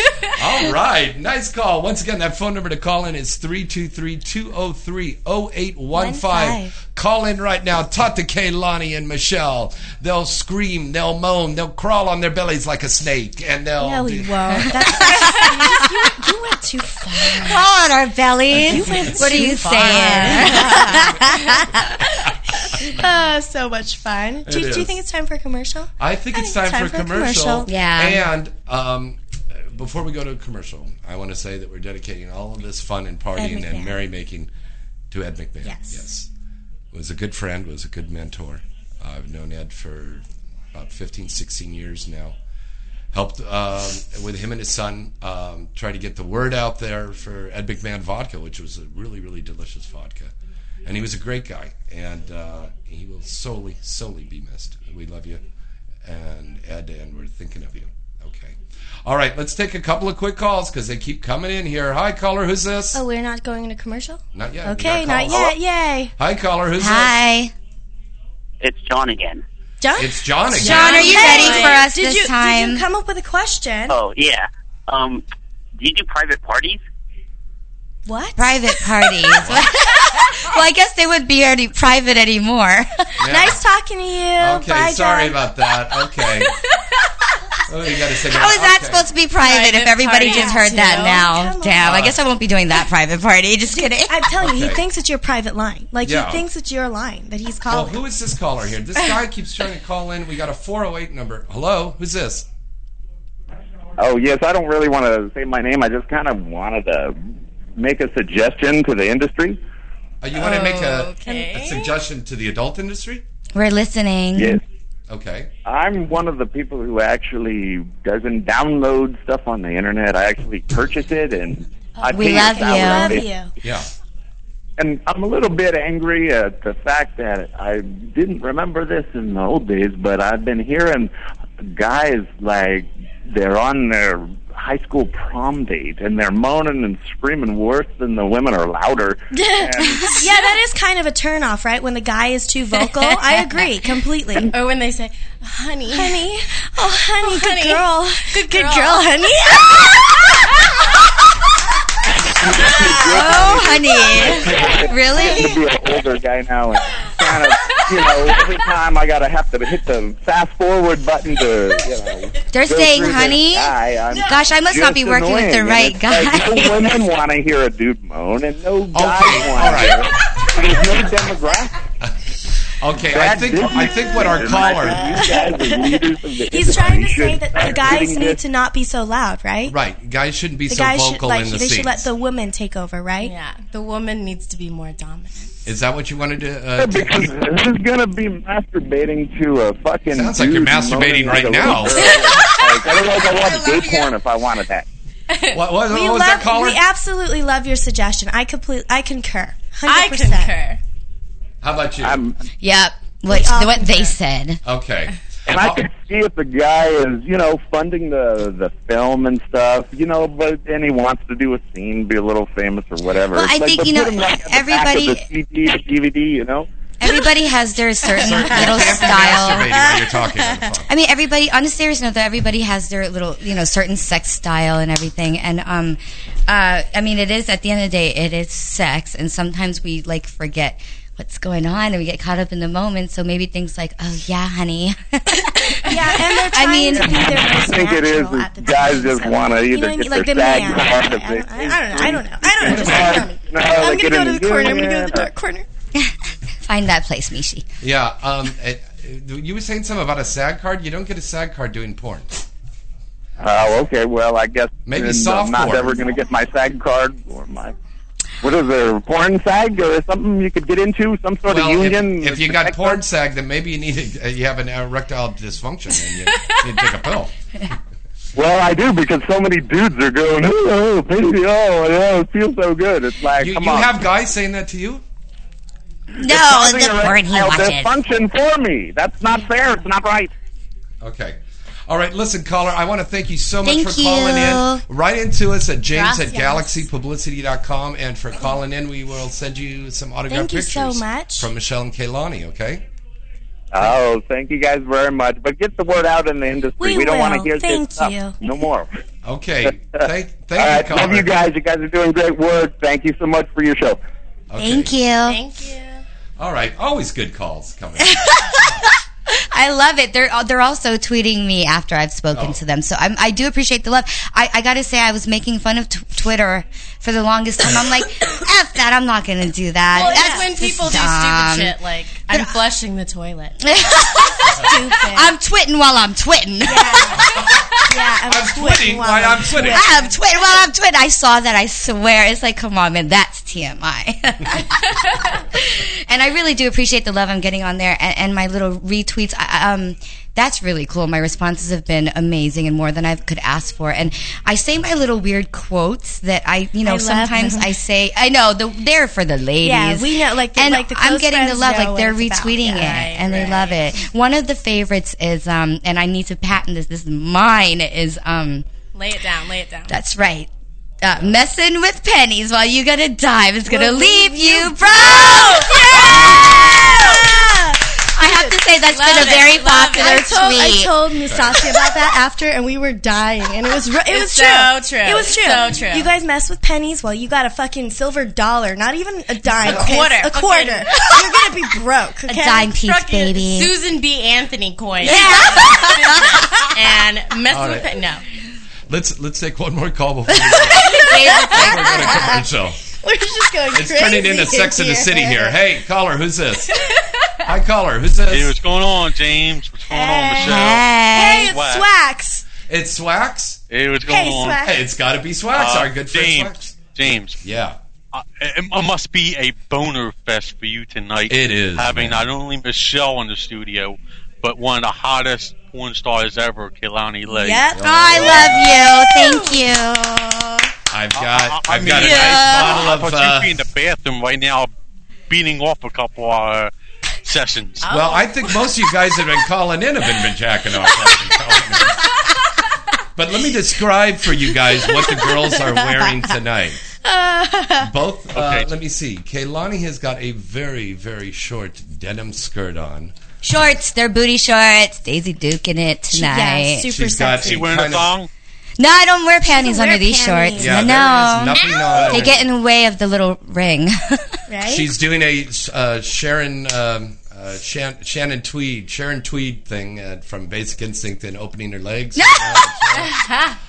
All right. Nice call. Once again, that phone number to call in is 323-203-0815. Call in right now. Talk to Kaylani and Michelle. They'll scream. They'll moan. They'll crawl on their bellies like a snake. And they'll... No, we do- won't. That's, you, just- you, you went too far. on our bellies. You went what are too you far. saying? Uh, so much fun. Do, you- do you is. think it's time for a commercial? I think it's time, for, a commercial. Yeah. And um, before we go to a commercial, I want to say that we're dedicating all of this fun and partying McMahon. and merrymaking to Ed McMahon. Yes. Yes. Was a good friend, was a good mentor. Uh, I've known Ed for about 15, 16 years now. Helped um, with him and his son um, try to get the word out there for Ed McMahon vodka, which was a really, really delicious vodka. And he was a great guy, and uh, he will solely, solely be missed. We love you and Ed, and we're thinking of you. Okay. All right, let's take a couple of quick calls because they keep coming in here. Hi, caller, who's this? Oh, we're not going into commercial? Not yet. Okay, We got not calls. yet. Yay. Hi, caller, who's Hi. It's John again. John? this? It's John again. John, are you ready for us did this you, time? Did you come up with a question? Oh, yeah. Um, do you do private parties? What? private parties. well, I guess they would be already private anymore. Yeah. Nice talking to you. Okay, oh, Bye, sorry John. about that. Okay. oh, you got to say How is that supposed to be private, if Private everybody party. just heard that Yeah, now? come Damn, on. I guess I won't be doing that private party. Just kidding. I'm telling you, he Okay. thinks it's your private line. Like, Yeah. he thinks it's your line that he's Well, calling. Oh, who is this caller here? This guy keeps trying to call in. We got a 408 number. Hello, who's this? Oh yes, I don't really want to say my name. I just kind of wanted to make a suggestion to the industry. Uh, you want to make a, Okay. a suggestion to the adult industry? We're listening. Yes. Okay. I'm one of the people who actually doesn't download stuff on the internet. I actually purchase it and I Oh, We pay a love you. salary. Love you. Yeah. And I'm a little bit angry at the fact that I didn't remember this in the old days, but I've been hearing guys like they're on their high school prom date and they're moaning and screaming worse than the women are louder. And Yeah, that is kind of a turnoff, right? When the guy is too vocal. I agree completely. Or when they say, honey. honey. Oh, honey. good honey. girl. Good, girl. honey. Oh, honey. I'm really? gonna be an older guy now, and kind of, you know, every time I gotta have to hit the fast forward button to, you know. They're go saying, through this honey. guy, I'm Gosh, I must just not be working with the annoying, and right it's guy. Like, no women want to hear a dude moan, and no guys Okay, want all to right. hear it. There's no demographic. Okay. I That think didn't- I think what our And I caller. think You guys are leaders of the He's trying to industry. say Should that the start guys doing need this. to not be so loud, right? Right, guys shouldn't be The so guys should vocal like in the they should let scenes. the women take over, right? Yeah, the woman needs to be more dominant. Is that what you wanted to? Uh, do? Because this is gonna be masturbating to a fucking. Sounds like dude you're masturbating moaning right like a now. little girl. Like, I don't know if I watch gay porn if I wanted that. what, what- what We was that love. caller? We absolutely love your suggestion. I complete. I concur. 100%. I concur. How about you? I'm Yep. What, all what they said. okay. And I could see if the guy is, you know, funding the the film and stuff, you know, but and he wants to do a scene, be a little famous or whatever. Well, It's I like, think, but you know, put him, like, at the back everybody- of the CD, DVD, you know. Everybody has their certain little Masturbating style. while you're talking on the phone. I mean, everybody. On a serious note, though, everybody has their little, you know, certain sex style and everything. And um, uh, I mean, it is at the end of the day, it is sex, and sometimes we like forget what's going on and we get caught up in the moment. So maybe things like, "Oh yeah, honey." Yeah, and they're I trying mean- to be their I most think it is. natural is at the guys time, just so- want to either you know what I mean? get like the their sag man. part of I it. don't, I don't know. I don't know. I don't know. Just tell me. You know, I'm they gonna get go in to the the corner. I'm gonna gym go to the or- dark corner. Find that place, Mishi. Yeah. Um, it- you were saying something about a SAG card. You don't get a SAG card doing porn. Oh, okay. Well, I guess Maybe then soft I'm not porn. ever going to get my SAG card or my. What is there, porn SAG or something you could get into? Some sort Well, of if- union? if, you got protect porn us? SAG, then maybe you need a, you have an erectile dysfunction and you need to take a pill. Well, I do because so many dudes are going, oh, baby, oh, yeah, it feels so good. It's like, You, come you on. have guys saying that to you? No, the porn he Now, watches. this function for me. That's not fair. It's not right. Okay. All right, listen, caller, I want to thank you so much Thank for calling you. in. Right into us at james at Gracias. galaxypublicity.com and for calling in, we will send you some autographed Thank you pictures so much. from Michelle and Kaylani, okay? Oh, thank you guys very much. But get the word out in the industry. We We, don't want will. to hear Thank this stuff you. no more. Okay. Thank, thank you, All right, caller. love you guys. You guys are doing great work. Thank you so much for your show. Okay. Thank you. Thank you. All right, always good calls coming. I love it. They're uh, they're also tweeting me after I've spoken Oh. to them, so I'm, I do appreciate the love. I, I got to say, I was making fun of t- Twitter for the longest time. I'm like, f that. I'm not going to do that. Well, That's it's when just people do dumb." stupid shit like I'm flushing the toilet. I'm twitting while I'm twitting. Yeah, I'm, I'm quitting while while I'm quitting. I'm twitting while I'm twitting. I saw that. I swear. It's like, come on, man. That's TMI. and I really do appreciate the love I'm getting on there and, and my little retweets. I, I- um, that's really cool. My responses have been amazing and more than I could ask for. And I say my little weird quotes that I, you know, love sometimes them. I say, I know, the, they're for the ladies. Yeah, we know, like, the- and like the I'm close getting the friends love. know Like what they're it's about. retweeting Yeah. it Right, and they right. love it. One of the favorites is, um, and I need to patent this. This is mine. Is um, Lay it down. Lay it down. that's right. Uh, messing with pennies while you got a dime is gonna Will leave, leave you you broke. Ah! Yeah! I have to say that's Love been a it, very love popular it. I told, I tweet. told Misasi about that after, and we were dying, and it was ru- it was It's true. so true. It was true. So true. You guys mess with pennies. Well, you got a fucking silver dollar, not even a dime, A okay? quarter. a quarter. You're gonna be broke. Okay? a dime piece, Fuck you, baby. Susan B. Anthony coin. and mess All with right. it. No. Let's let's take one more call before we go to commercial. We're just going It's crazy. turning into in Sex in the here. City here. Hey, caller, who's this? Hi, caller, who's this? Hey, what's going on, James? What's going on, Michelle? Hey, Hey. it's Swax. Swax. It's Swax. Hey, what's going Hey, on? Swax. Hey, it's got to be Swax, Uh, our good friend James. Swax. James, Yeah. I- it it must be a boner fest for you tonight. It is, having man. not only Michelle in the studio, but one of the hottest porn stars ever, Kehlani Lee. Yep. Oh, I love you. Thank you. I've got I I've got a mean- Yeah. nice bottle But of. Uh, you'd be in the bathroom right now, beating off a couple uh, sessions. well, I think most of you guys have been calling in have been, been jacking off. but let me describe for you guys what the girls are wearing tonight. Both. Uh, Okay. Let me see. Kaylani has got a very very short denim skirt on. Shorts, they're booty shorts. Daisy Duke in it yeah, tonight. super She's got sexy. you wearing a kind of- thong? no, I don't wear panties doesn't under wear these panties. shorts. Yeah, no, there is nothing on. they get in the way of the little ring. right? She's doing a uh, Sharon um, uh, Shan- Shannon Tweed Sharon Tweed thing uh, from Basic Instinct and opening her legs.